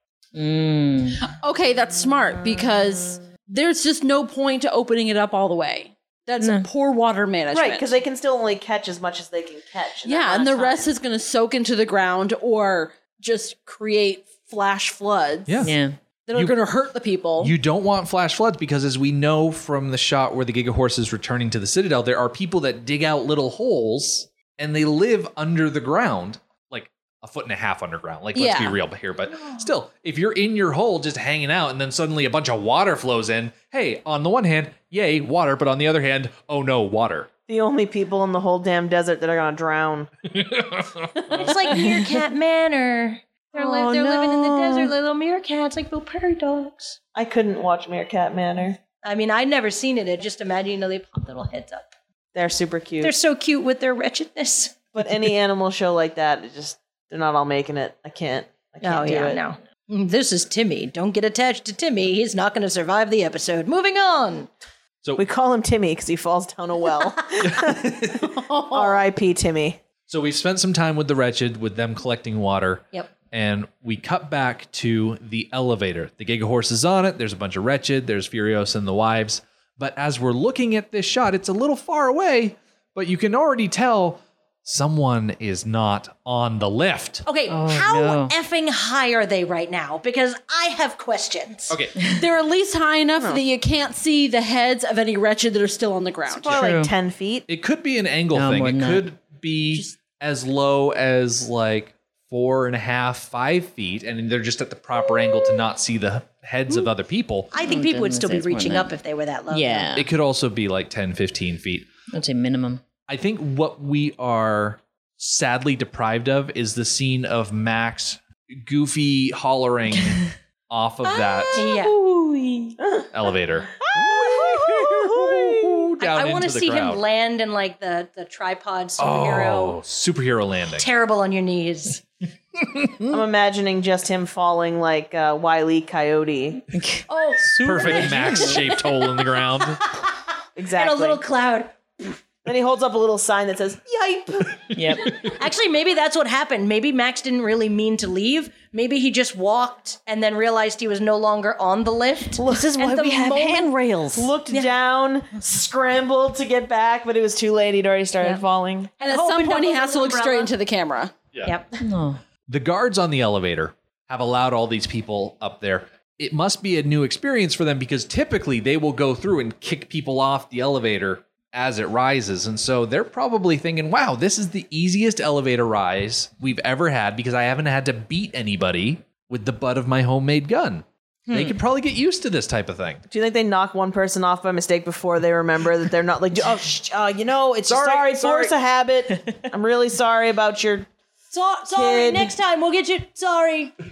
Mm. Okay, that's smart because there's just no point to opening it up all the way. That's No. poor water management. Right, because they can still only catch as much as they can catch. in that yeah, amount and the of time. rest is going to soak into the ground or just create flash floods Yeah. that are You- going to hurt the people. You don't want flash floods because, as we know from the shot where the Giga Horse is returning to the Citadel, there are people that dig out little holes and they live under the ground, like a foot and a half underground. Like, let's Yeah. be real here, but still, if you're in your hole just hanging out and then suddenly a bunch of water flows in, hey, on the one hand, yay, water, but on the other hand, oh no, water. the only people in the whole damn desert that are going to drown. It's like Meerkat Manor. They're, li- Oh, they're living in the no. desert, little meerkats, like little prairie dogs. I couldn't watch Meerkat Manor. I mean, I'd never seen it. I just imagine, you know, they pop their little heads up. They're super cute. They're so cute with their wretchedness. but any animal show like that, it just they're not all making it. I can't. I can't do it. Oh, no. Mm, This is Timmy. Don't get attached to Timmy. He's not going to survive the episode. Moving on. We call him Timmy because he falls down a well. R.I.P. Timmy. So we've spent some time with the wretched, with them collecting water. Yep. And we cut back to the elevator. The Giga Horse is on it. There's a bunch of wretched. There's Furios and the wives. But as we're looking at this shot, it's a little far away, but you can already tell someone is not on the lift. Okay, how no. effing high are they right now? Because I have questions. Okay. They're at least high enough that you can't see the heads of any wretched that are still on the ground. Probably True. like 10 feet. It could be an angle No, thing. more It than could be as low as like four and a half, five feet, and they're just at the proper angle to not see the heads of other people. I think people would still say be it's more than reaching that. up if they were that low. Yeah, It could also be like 10, 15 feet. I'd say minimum. I think what we are sadly deprived of is the scene of Max goofy hollering off of that Yeah. elevator. Down I want to into the see crowd. him land in like the, the tripod superhero. Oh, superhero landing. Terrible on your knees. I'm imagining just him falling like uh, Wiley Coyote. Oh, Perfect Max shaped hole in the ground. Exactly. and a little cloud. then he holds up a little sign that says, Yipe. Yep. Actually, maybe that's what happened. Maybe Max didn't really mean to leave. Maybe he just walked and then realized he was no longer on the lift. this is why the we have moment- handrails. Looked down, scrambled to get back, but it was too late. He'd already started falling. And at Hope some it point, he doesn't has to look umbrella. straight into the camera. Yep. The guards on the elevator have allowed all these people up there. It must be a new experience for them because typically they will go through and kick people off the elevator as it rises. And so they're probably thinking, wow, this is the easiest elevator rise we've ever had because I haven't had to beat anybody with the butt of my homemade gun. They Hmm. could probably get used to this type of thing. Do you think they knock one person off by mistake before they remember that they're not like, oh, sh- uh, you know, it's sorry, sorry, force a habit. I'm really sorry about your. So, sorry, Kid. next time we'll get you. Sorry.